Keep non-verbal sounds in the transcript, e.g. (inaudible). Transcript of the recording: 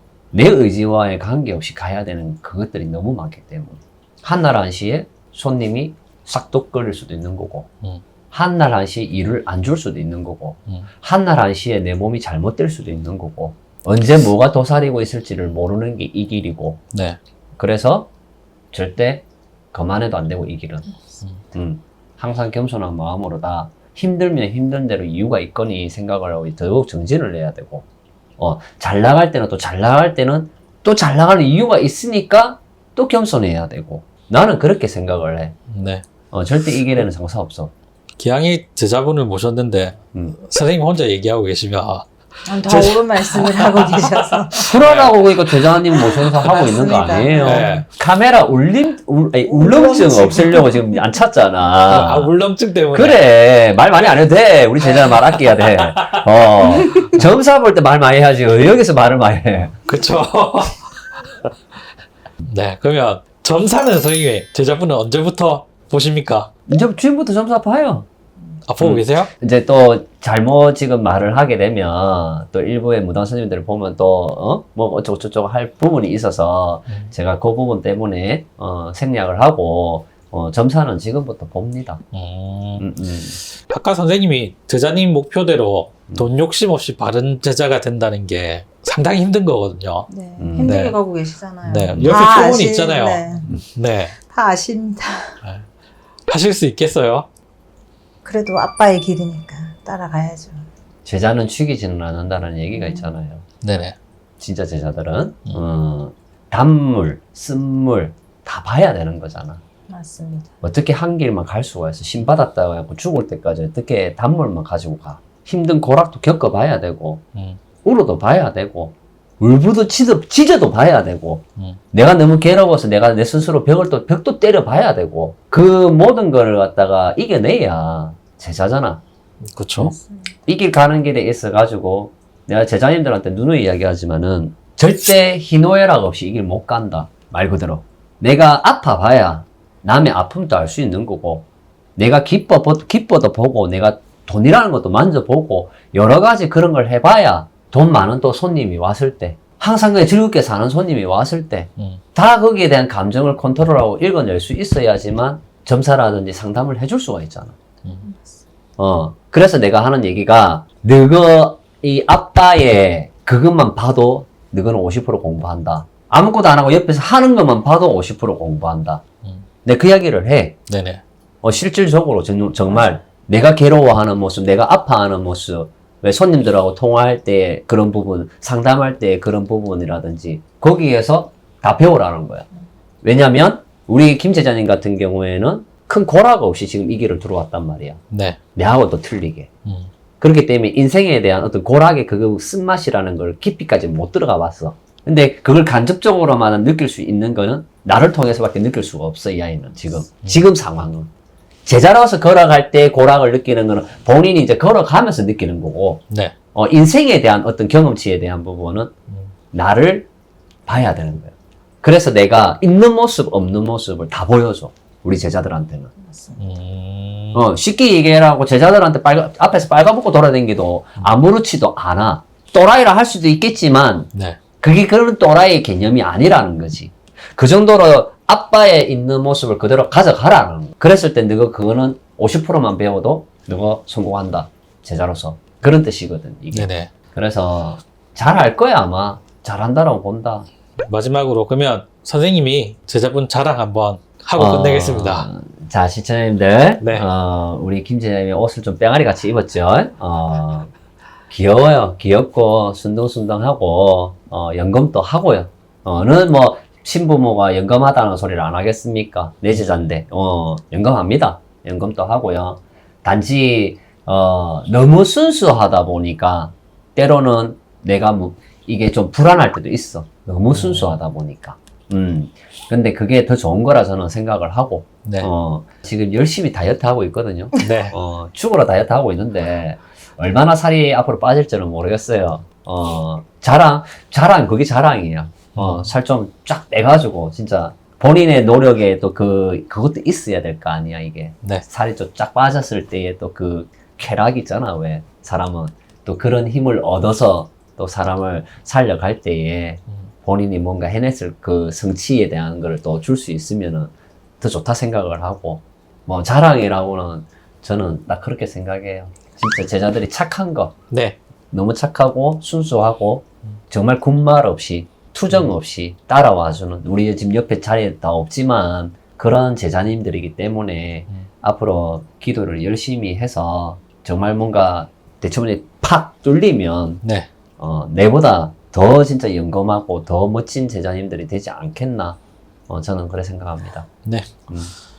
내 의지와의 관계없이 가야 되는 그것들이 너무 많기 때문에. 한날 한시에 손님이 싹둑 걸릴 수도 있는 거고, 음. 한날 한시에 일을 안 줄 수도 있는 거고, 음. 한날 한시에 내 몸이 잘못될 수도 있는 거고, 언제 뭐가 도사리고 있을지를 모르는 게 이 길이고, 네. 그래서 절대 거만해도 안 되고 이 길은. 음, 항상 겸손한 마음으로 다 힘들면 힘든 대로 이유가 있거니 생각을 하고 더욱 정진을 해야 되고, 어, 잘 나갈 때는 또 잘 나갈 때는 또 잘 나가는 이유가 있으니까 또 겸손해야 되고, 나는 그렇게 생각을 해. 네. 어, 절대 이 길에는 장사 없어. 기왕이 제자분을 모셨는데 음. 선생님 혼자 얘기하고 계시면 다 옳은 말씀을 하고 (laughs) 계셔서 그러라고 그러니까 제자님 모셔서 하고 있는 거. 아니에요. 네. 카메라 울림, 울, 아니, 울렁증. 없애려고 지금 안 찾잖아. 아, 울렁증 때문에 그래 말 많이 안 해도 돼 우리 제자는 말 아껴야 돼 어 점사 볼 때 말 많이 해야지 왜 여기서 말을 많이 해 그쵸 (laughs) 네 그러면 점사는 선생님 제자분은 언제부터 보십니까? 이제 지금부터 점사 봐요 아 보고 음. 계세요? 이제 또 잘못 지금 말을 하게 되면 또 일부의 무당 스님들을 보면 또뭐 어쩌고 저쩌고 할 부분이 있어서 음. 제가 그 부분 때문에 어, 생략을 하고 어, 점사는 지금부터 봅니다 음. 음, 음. 아까 선생님이 제자님 목표대로 음. 돈 욕심 없이 바른 제자가 된다는 게 상당히 힘든 거거든요. 네, 음, 힘들게 네. 가고 계시잖아요. 네, 다 옆에 표본이 아시- 있잖아요. 네, 네. 다 아십니다. 하실 수 있겠어요? 그래도 아빠의 길이니까 따라가야죠. 제자는 죽이지는 않는다는 얘기가 음. 있잖아요 네네. 진짜 제자들은 음. 어, 단물, 쓴물 다 봐야 되는 거잖아. 맞습니다. 어떻게 한 길만 갈 수가 있어? 신 받았다고 해고 죽을 때까지 어떻게 단물만 가지고 가? 힘든 고락도 겪어봐야 되고 음. 울어도 봐야 되고 울부도 치도 찢어도 봐야 되고 음. 내가 너무 괴로워서 내가 내 스스로 벽을 또 벽도 때려 봐야 되고 그 모든 걸 갖다가 이겨내야 제자잖아. 그쵸. 맞습니다. 이길 가는 길에 있어가지고 내가 제자님들한테 누누이 이야기하지만은 절대 희노애락 없이 이길 못 간다 말 그대로 내가 아파 봐야 남의 아픔도 알 수 있는 거고 내가 기뻐 보- 기뻐도 보고 내가 돈이라는 것도 만져보고 여러 가지 그런 걸 해봐야 돈 많은 또 손님이 왔을 때 항상 그냥 즐겁게 사는 손님이 왔을 때 음. 다 거기에 대한 감정을 컨트롤하고 읽어낼 수 있어야지만 점사라든지 상담을 해줄 수가 있잖아. 음. 어, 그래서 내가 하는 얘기가, 너가 이 아빠의 그것만 봐도 너는 50% 공부한다. 아무것도 안 하고 옆에서 하는 것만 봐도 50% 공부한다. 음. 내그 이야기를 해. 네네. 어, 실질적으로 정, 정말 내가 괴로워하는 모습, 내가 아파하는 모습, 왜 손님들하고 통화할 때 그런 부분, 상담할 때 그런 부분이라든지 거기에서 다 배우라는 거야. 왜냐면 우리 김 제자님 같은 경우에는 큰 고락 없이 지금 이 길을 들어왔단 말이야. 네. 내하고 또 틀리게. 음. 그렇기 때문에 인생에 대한 어떤 고락의 그 쓴맛이라는 걸 깊이까지 못 들어가 봤어. 근데 그걸 간접적으로만 느낄 수 있는 거는 나를 통해서밖에 느낄 수가 없어, 이 아이는 지금. 지금 상황은. 제자로서 걸어갈 때 고락을 느끼는 거는 본인이 이제 걸어가면서 느끼는 거고, 네. 어, 인생에 대한 어떤 경험치에 대한 부분은 나를 봐야 되는 거예요. 그래서 내가 있는 모습, 없는 모습을 다 보여줘. 우리 제자들한테는. 음. 어, 쉽게 얘기하라고 제자들한테 빨가, 앞에서 빨가벗고 돌아다니기도 아무렇지도 않아. 또라이라 할 수도 있겠지만, 네. 그게 그런 또라이의 개념이 아니라는 거지. 그 정도로 아빠의 있는 모습을 그대로 가져가라는 거. 그랬을 때 너가 그거는 50%만 배워도 너가 성공한다. 제자로서. 그런 뜻이거든, 이게. 네네. 그래서 잘 할 거야, 아마. 잘한다라고 본다. 마지막으로 그러면 선생님이 제자분 자랑 한번 하고 어, 끝내겠습니다. 자, 시청자님들. 네. 어, 우리 김제자님이 옷을 좀 뺑아리 같이 입었죠. 어, 귀여워요. 귀엽고, 순둥순둥하고, 어, 연금도 하고요. 어, 는 뭐, 신부모가 연금하다는 소리를 안 하겠습니까? 내 제자인데, 어, 연금합니다. 연금도 하고요. 단지, 어, 너무 순수하다 보니까, 때로는 내가 뭐, 이게 좀 불안할 때도 있어. 너무 순수하다 보니까. 음. 근데 그게 더 좋은 거라 저는 생각을 하고, 네. 어, 지금 열심히 다이어트 하고 있거든요. 네. 어, 죽으러 다이어트 하고 있는데, 얼마나 살이 앞으로 빠질지는 모르겠어요. 어, 자랑, 자랑, 그게 자랑이에요. 어, 살 좀 쫙 빼가지고, 진짜, 본인의 노력에 또 그, 그것도 있어야 될 거 아니야, 이게. 네. 살이 좀 쫙 빠졌을 때의 또그 쾌락 있잖아, 왜. 사람은 또 그런 힘을 얻어서 또 사람을 살려갈 때에 음. 본인이 뭔가 해냈을 그 성취에 대한 걸또줄 수 있으면은 더 좋다 생각을 하고, 뭐 자랑이라고는 저는 딱 그렇게 생각해요. 진짜 제자들이 착한 거, 네. 너무 착하고 순수하고 정말 군말 없이 투정 없이 따라와주는 우리 지금 옆에 자리에 다 없지만 그런 제자님들이기 때문에 음. 앞으로 기도를 열심히 해서 정말 뭔가 대처문이 팍 뚫리면 네. 어, 내보다 더 진짜 영검하고 더 멋진 제자님들이 되지 않겠나 어, 저는 그래 생각합니다. 네. 음,